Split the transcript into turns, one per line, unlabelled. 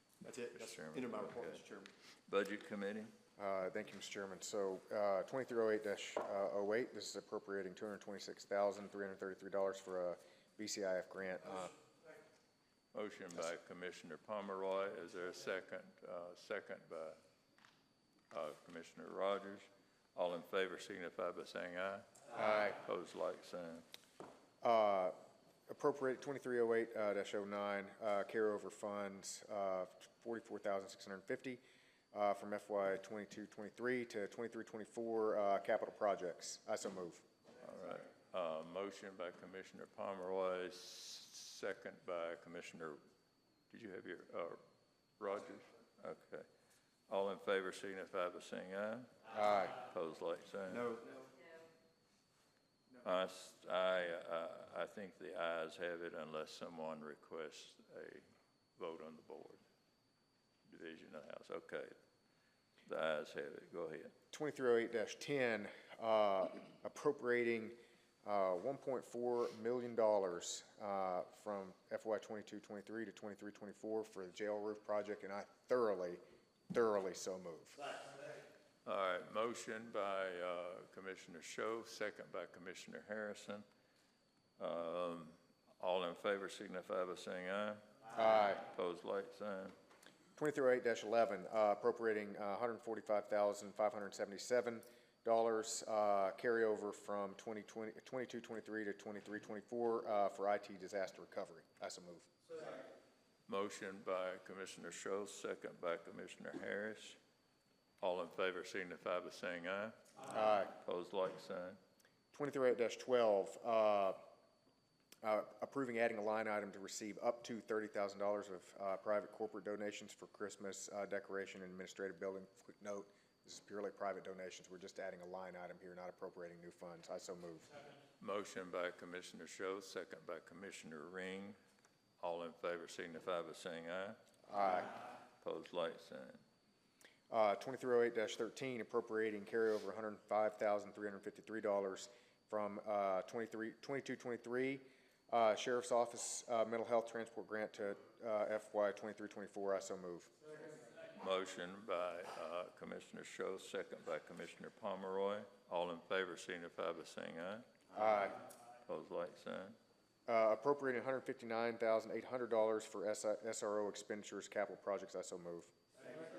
That's it. That's
Chairman.
end of my report,
Okay.
Mr. Chairman.
Budget Committee?
Uh, Thank you, Mr. Chairman. So twenty-three oh eight 8 this is appropriating two hundred twenty-six thousand, three hundred thirty-three dollars for a BCIF grant. Uh,
Motion by Commissioner Pomeroy, is there a second? Uh, Second by uh, Commissioner Rogers. All in favor signify by saying aye.
Aye.
Pose like sign.
Uh, Appropriate 2308-09, uh, carryover funds, uh, 44650 uh, from FY 22-23 to 23-24 uh, capital projects. I so move.
All right. Uh, Motion by Commissioner Pomeroy, s- second by Commissioner, did you have your, uh, Rogers? Okay. All in favor signify by saying aye.
Aye.
Pose like sign.
No,
I, s- I- uh, I- I think the ayes have it unless someone requests a vote on the board. Division of the House, okay. The ayes have it, go ahead.
2308-10, uh, appropriating uh, $1.4 million uh, from FY 22-23 to 23-24 for the jail roof project, and I thoroughly, thoroughly so move.
All right, motion by uh, Commissioner Sho, second by Commissioner Harrison. Um, All in favor signify by saying aye.
Aye.
Opposed, like sign.
2308-11, uh, appropriating uh, $145,577 uh, carryover from 2020 22-23 to 23-24 uh, for IT disaster recovery. I so move.
Motion by Commissioner Sho, second by Commissioner Harris. All in favor signify by saying aye.
Aye.
Opposed, like sign.
2308-12, uh, uh, approving adding a line item to receive up to $30,000 of uh, private corporate donations for Christmas uh, decoration and administrative building. Quick note, this is purely private donations. We're just adding a line item here, not appropriating new funds. I so move.
Motion by Commissioner Sho, second by Commissioner Ring. All in favor signify by saying aye.
Aye.
Opposed, like sign.
Uh, 2308-13, appropriating carryover $105,353 from uh, 23 22-23 uh, Sheriff's Office uh, Mental Health Transport Grant to uh, FY 23-24. I so move.
Motion by uh, Commissioner Sho, second by Commissioner Pomeroy. All in favor signify by saying aye.
Aye.
Opposed, like sign.
Uh, Appropriating $159,800 for SI SRO expenditures, capital projects. I so move.